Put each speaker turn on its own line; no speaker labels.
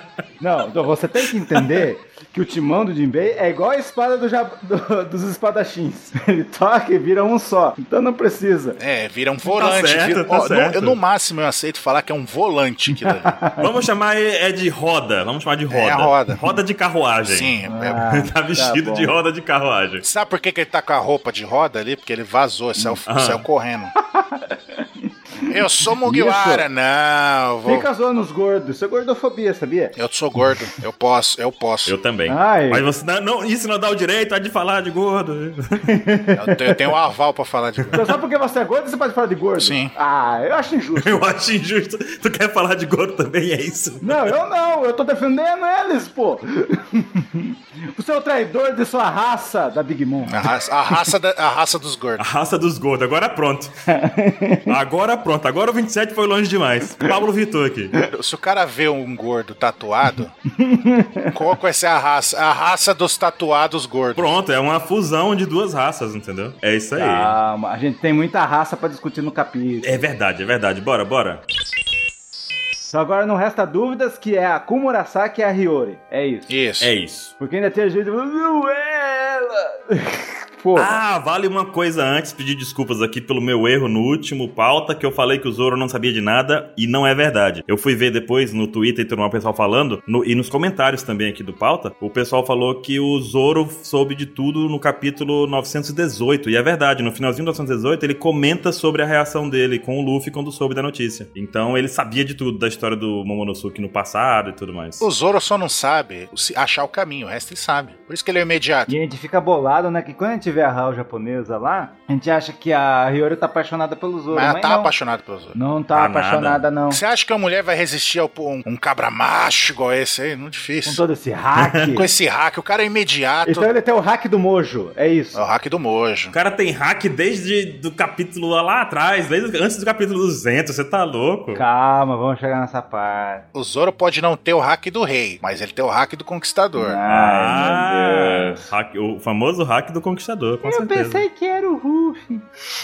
Não, então você tem que entender que o timão do Jinbei é igual a espada do jab- do- dos espadachins. Ele toca e vira um só. Então não precisa.
É, vira um volante.
certo,
vira-
tá
Ó, no-
certo.
eu, no máximo eu aceito falar que é um volante aquilo ali.
Vamos chamar é de roda. Vamos chamar de roda.
É a roda.
Roda de carruagem.
Sim. é-
Ah,
Ele tá vestido
bom.
de roda de carruagem.
Sabe por que, que ele tá com a roupa de roda ali? Porque ele vazou, saiu,
Ah.
saiu correndo. Eu sou Mugiwara, não. Vou...
Fica zoando os gordos. Isso é gordofobia, sabia?
Eu sou gordo, eu posso, eu posso.
Eu também.
Ai.
Mas você não, não- isso não dá o direito a de falar de gordo.
Eu, te- eu tenho um aval pra falar de gordo.
Então, só porque você é gordo, você pode falar de gordo?
Sim.
Ah, eu acho injusto.
Eu acho injusto. Tu quer falar de gordo também, é isso?
Não, eu não, eu tô defendendo eles, pô. Você é o traidor de sua raça da Big
Ah,
Mom.
A raça, a raça, da- a raça dos
A
gordos.
raça dos gordos. Agora pronto. Agora pronto. Agora o 27 foi longe demais. Pablo Vittor aqui.
Se o cara vê um gordo tatuado, qual que vai ser a raça? A raça dos tatuados gordos.
Pronto, é uma fusão de duas raças, entendeu? É isso aí.
Calma, a gente tem muita raça pra discutir no capítulo.
É verdade, é verdade. Bora, bora.
Só agora não resta dúvidas que é a Kumurasaki e a Hiyori. É isso.
Isso.
É isso.
Porque ainda tem gente falando, viu é ela? Pô,
Ah, vale uma coisa antes, pedir desculpas aqui pelo meu erro no último pauta, que eu falei que o Zoro não sabia de nada, e não é verdade. Eu fui ver depois no Twitter e tudo mais, o pessoal falando, no- e nos comentários também aqui do pauta, o pessoal falou que o Zoro soube de tudo no capítulo 918, e é verdade, no finalzinho do 918 ele comenta sobre a reação dele com o Luffy quando soube da notícia. Então ele sabia de tudo, da história do Momonosuke no passado e tudo mais.
O Zoro só não sabe se- achar o caminho, o resto ele sabe. Por isso que ele é imediato.
E a gente fica bolado, né? Que quando a gente vê a Hal japonesa lá, a gente acha que a Hiyori tá apaixonada pelo Zoro.
Mas
Mas,
ela tá Ah,
não.
apaixonada pelo Zoro.
Não tá,
Tá nada.
apaixonada, não.
Você acha que uma mulher vai resistir a um, um cabra macho igual esse aí? Não
Com
difícil.
todo esse hack.
Com esse hack, o cara é imediato.
então ele tem o hack do mojo, é isso.
É o hack do
O
mojo.
cara tem hack desde do capítulo lá atrás, desde antes do capítulo 200, você tá louco?
Calma, vamos chegar nessa parte.
O Zoro pode não ter o hack do rei, mas ele tem o hack do conquistador. Ah.
Ai, meu Deus.
Ah, hack- o famoso hack do conquistador, com
Eu
certeza.
pensei que era o Ruffy.